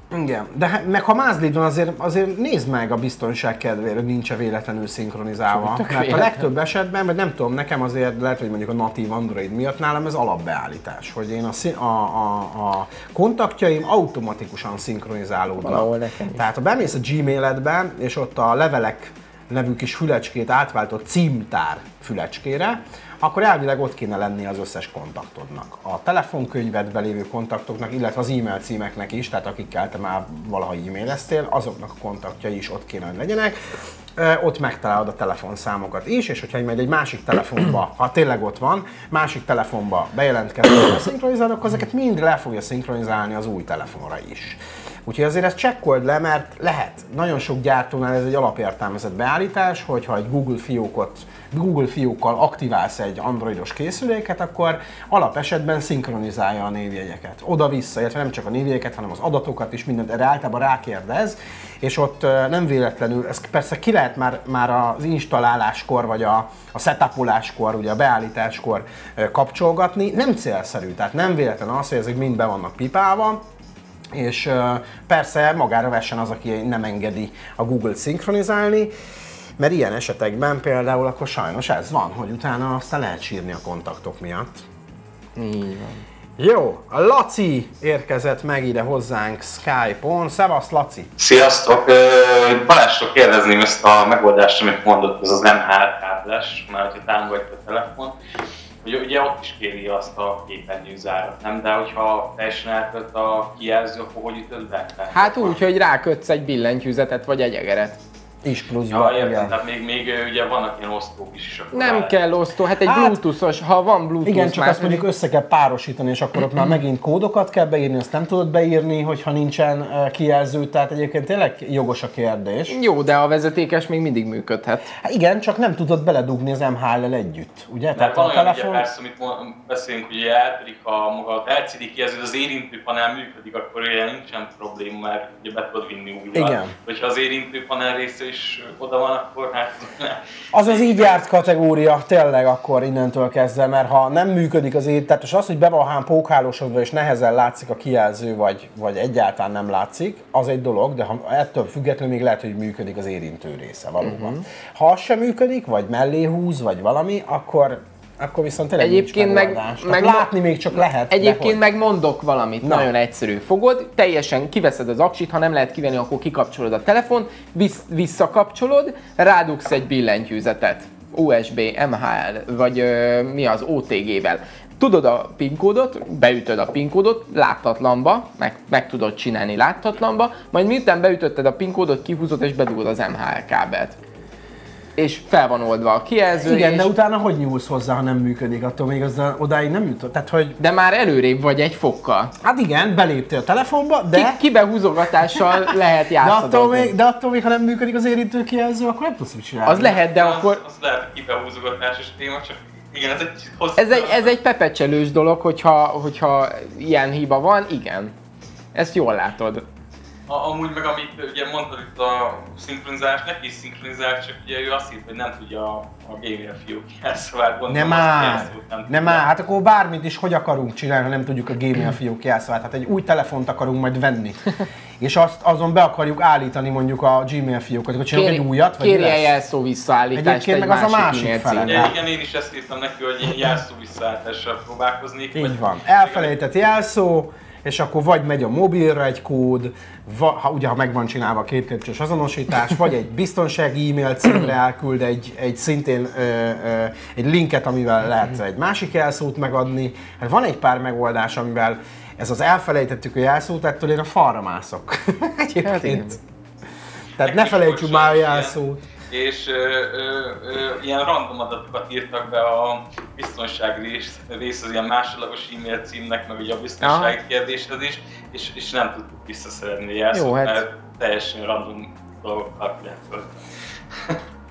Igen, de hát- meg ha mázlid van, azért, azért nézd meg a biztonság kedvére, hogy nincs-e véletlenül szinkronizálva. Tök Mert a legtöbb esetben, vagy nem tudom, nekem azért lehet, hogy mondjuk a natív Android miatt nálam ez alapbeállítás, hogy én a, a, a, a kontaktjaim automatikusan szinkronizálódnak. Valahol nekem is. Tehát ha bemész a Gmailedbe, és ott a levelek nevű kis fülecskét átváltott címtár fülecskére, akkor elvileg ott kéne lenni az összes kontaktodnak. A telefonkönyvedben lévő kontaktoknak, illetve az e-mail címeknek is, tehát akikkel te már valaha e-maileztél, azoknak a kontaktjai is ott kéne, hogy legyenek. Ott megtalálod a telefonszámokat is, és hogyha megy egy másik telefonba, ha tényleg ott van, másik telefonba bejelentkezel, szinkronizálod, akkor ezeket mind le fogja szinkronizálni az új telefonra is. Úgyhogy azért ezt csekkold le, mert lehet. Nagyon sok gyártónál ez egy alapértelmezett beállítás, hogyha egy Google fiókot Google fiókkal aktiválsz egy androidos készüléket, akkor alapesetben szinkronizálja a névjegyeket. Oda-vissza, illetve nem csak a névjegyeket, hanem az adatokat is, mindent erre általában rákérdez, és ott nem véletlenül, ez persze ki lehet már, már az installáláskor, vagy a, a setupoláskor, ugye a beállításkor kapcsolgatni, nem célszerű, tehát nem véletlen az, hogy ezek mind be vannak pipálva, és persze magára vessen az, aki nem engedi a Google-t szinkronizálni, mert ilyen esetekben például akkor sajnos ez van, hogy utána aztán lehet sírni a kontaktok miatt. Így van. Jó, a Laci érkezett meg ide hozzánk Skype-on. Szevasz, Laci! Sziasztok! Ö, Balázstól kérdezném ezt a megoldást, amit mondott, ez az M3 kábles, mert hogyha támogatja a telefon, hogy ugye ott is kéri azt a képernyőzárat, nem? De hogyha teljesen eltölt a kijelző, akkor hogy ütöd be? Hát úgy, hogy rákötsz egy billentyűzetet vagy egy egeret. Is pluszba. Ja, értem, igen. tehát még, még ugye vannak ilyen osztók is, akkor Nem rá- kell osztó, hát egy Hát- bluetoothos, ha van bluetooth Igen, csak már azt mondjuk össze kell párosítani, és akkor ott már megint kódokat kell beírni, azt nem tudod beírni, hogyha nincsen kijelző, tehát egyébként tényleg jogos a kérdés. Jó, de a vezetékes még mindig működhet. Hát igen, csak nem tudod beledugni az MHL-el együtt, ugye? Tehát van olyan ugye persze, amit beszélünk, hogy ugye eltörik a maga a LCD kijelző, az érintőpanel működik, akkor ugye nincsen probléma, mert ugye be tudod vinni újra. Igen. Hogyha az érintőpanel része is oda van, akkor hát Az az így járt kategória, tényleg akkor innentől kezdve, mert ha nem működik az ér, tehát az, hogy be van hán pókhálósodva és nehezen látszik a kijelző, vagy, vagy egyáltalán nem látszik, az egy dolog, de ha ettől függetlenül még lehet, hogy működik az érintő része valóban. Uh-huh. Ha az sem működik, vagy mellé húz, vagy valami, akkor akkor viszont tényleg Egyébként meg- meg- látni még csak lehet. Egyébként meg mondok valamit, Na. nagyon egyszerű. Fogod, teljesen kiveszed az aksit, ha nem lehet kivenni, akkor kikapcsolod a telefon, vissz, visszakapcsolod, rádugsz egy billentyűzetet. USB, MHL, vagy ö, mi az OTG-vel. Tudod a PIN kódot, beütöd a PIN kódot láthatlanba, meg, meg tudod csinálni láthatlanba, majd miután beütötted a PIN kódot, kihúzod és bedugod az MHL kábelt. És fel van oldva a kijelző, Igen, és... de utána hogy nyúlsz hozzá, ha nem működik? Attól még az odáig nem jutott. Tehát, hogy de már előrébb vagy egy fokkal. hát igen, beléptél a telefonba, de... Ki, kibehúzogatással lehet De játszani. attól, még, de attól még, ha nem működik az érintő kijelző, akkor nem tudsz mit csinálni. Az lehet, de az, akkor az lehet, hogy kibehúzogatásos téma, csak igen, ez egy hosszú. ez egy, ez egy pepecselős dolog, hogyha, hogyha ilyen hiba van, igen. Ezt jól látod. A, amúgy meg amit ugye mondtad itt a szinkronizálás, neki is szinkronizál, csak ugye ő azt hitt, hogy nem tudja a, a gamer fiók jelszavát, gondolom, Nem áll, nem áll. Hát akkor bármit is hogy akarunk csinálni, ha nem tudjuk a Gmail fiók jelszavát. Hát egy új telefont akarunk majd venni. És azt azon be akarjuk állítani mondjuk a Gmail fiókot, akkor csinálunk egy újat, vagy mi kérje lesz? jelszó visszaállítást Egyébként egy meg az a másik, fele. Igen, igen, én is ezt írtam neki, hogy ilyen jelszó visszaállítással próbálkoznék. Így van. Elfelejtett jelszó, és akkor vagy megy a mobilra egy kód, va, ha, ugye ha meg van csinálva a két lépcsős azonosítás, vagy egy biztonsági e-mail címre elküld egy, egy szintén ö, ö, egy linket, amivel lehet egy másik jelszót megadni. Hát van egy pár megoldás, amivel ez az elfelejtettük a jelszót, ettől én a falra mászok. Hát. Egyébként. Tehát ne felejtsük már a jelszót. És ö, ö, ö, ilyen random adatokat írtak be a biztonsági rész, rész az ilyen másodlagos e-mail címnek, meg ugye a biztonsági Aha. kérdéshez is, és, és nem tudtuk visszaszeredni a jelszót, Jó, hát- mert teljesen random dolgokkal lehet